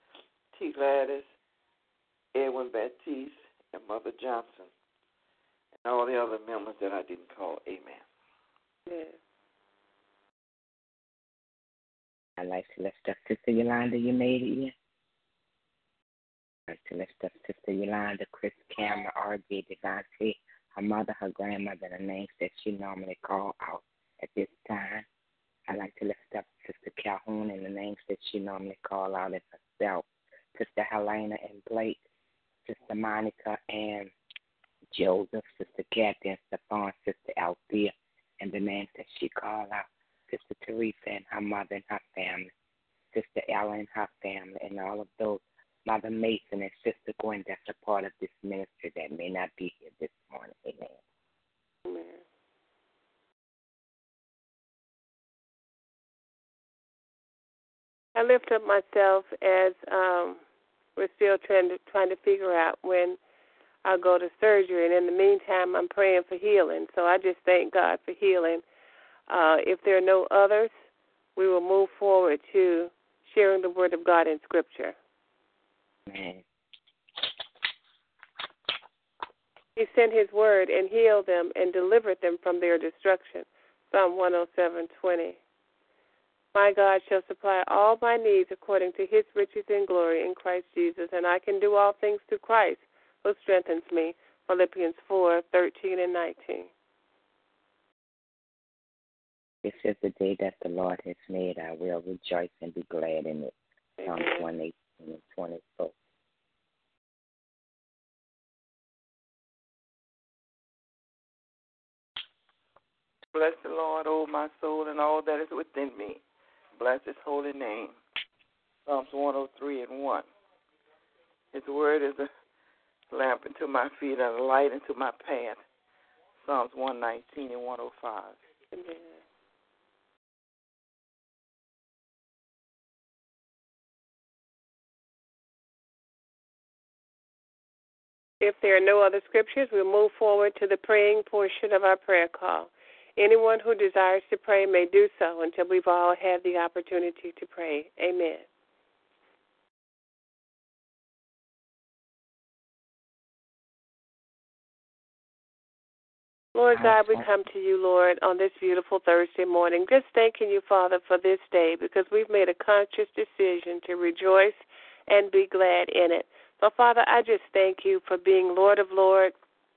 T. Gladys, Edwin Baptiste, and Mother Johnson, and all the other members that I didn't call. Amen. Yes. I'd like to lift up Sister Yolanda. You made it yet? I'd like to lift up Sister Yolanda, Chris Cameron, R.J. Devante, her mother, her grandmother, the names that she normally call out at this time. I'd like to lift up Sister Calhoun and the names that she normally call out as herself. Sister Helena and Blake, Sister Monica and Joseph, Sister Kathy and Stephon, Sister Althea, and the names that she call out. Sister Teresa and her mother and her family, Sister Ellen and her family, and all of those, Mother Mason and Sister Gwen that's a part of this ministry that may not be here this morning. Amen. Amen. I lift up myself as um, we're still trying to trying to figure out when I'll go to surgery, and in the meantime, I'm praying for healing. So I just thank God for healing. Uh, if there are no others, we will move forward to sharing the Word of God in Scripture. Amen. He sent His Word and healed them and delivered them from their destruction. Psalm 107:20. My God shall supply all my needs according to His riches and glory in Christ Jesus, and I can do all things through Christ who strengthens me. Philippians 4:13 and 19. This is the day that the Lord has made. I will rejoice and be glad in it. Psalms Amen. 118 and 24. Bless the Lord, O my soul, and all that is within me. Bless his holy name. Psalms 103 and 1. His word is a lamp unto my feet and a light unto my path. Psalms 119 and 105. Amen. If there are no other scriptures, we'll move forward to the praying portion of our prayer call. Anyone who desires to pray may do so until we've all had the opportunity to pray. Amen. Lord God, we come to you, Lord, on this beautiful Thursday morning, just thanking you, Father, for this day because we've made a conscious decision to rejoice and be glad in it. So, Father, I just thank you for being Lord of Lords